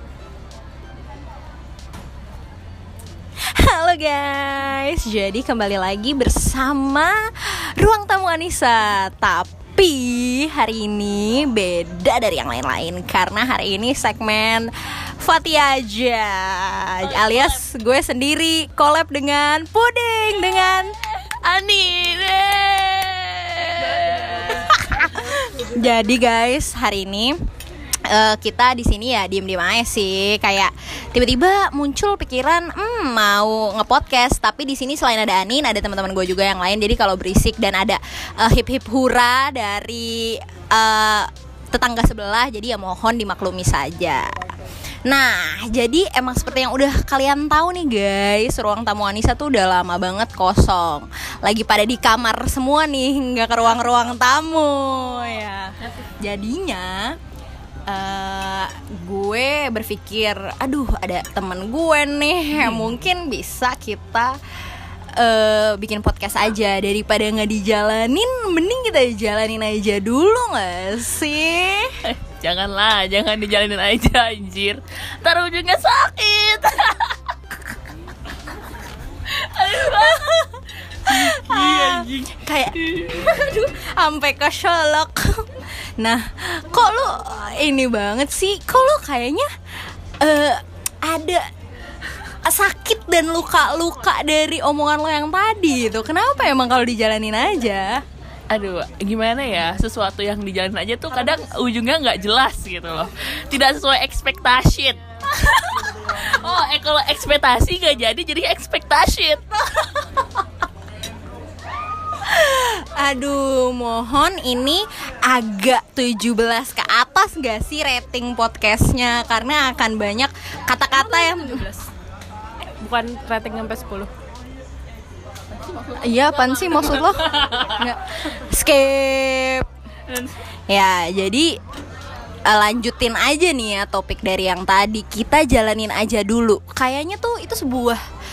Halo guys, jadi kembali lagi bersama Ruang Tamu Anissa. Tapi hari ini beda dari yang lain-lain. Karena hari ini segmen Fatih aja Alias gue sendiri collab dengan Puding Dengan Ani Jadi guys, hari ini eh, kita di sini ya diem-diem aja sih kayak tiba-tiba muncul pikiran hmm, mau ngepodcast tapi di sini selain ada Anin ada teman-teman gue juga yang lain jadi kalau berisik dan ada eh, hip-hip hura dari eh, tetangga sebelah jadi ya mohon dimaklumi saja Nah, jadi emang seperti yang udah kalian tahu nih guys, ruang tamu Anissa tuh udah lama banget kosong. Lagi pada di kamar semua nih, nggak ke ruang-ruang tamu ya. Jadinya eh gue berpikir, aduh ada temen gue nih, mungkin bisa kita eh bikin podcast aja daripada nggak dijalanin, mending kita jalanin aja dulu nggak sih? Janganlah, jangan dijalanin aja anjir. Ntar ujungnya sakit. Iya anjing. kayak aduh sampai keselak nah kok lu ini banget sih kok lu kayaknya eh ada sakit dan luka-luka dari omongan lo yang tadi itu kenapa emang kalau dijalanin aja Aduh, gimana ya? Sesuatu yang dijalanin aja tuh kadang ujungnya nggak jelas gitu loh. Tidak sesuai expectation. oh, eh kalau ekspektasi gak jadi jadi expectation. aduh mohon ini agak 17 ke atas gak sih rating podcastnya karena akan banyak kata-kata yang bukan rating sampai 10 Iya, apaan sih maksud lo? Nggak. Skip. Ya, jadi eh, lanjutin aja nih ya topik dari yang tadi. Kita jalanin aja dulu. Kayaknya tuh itu sebuah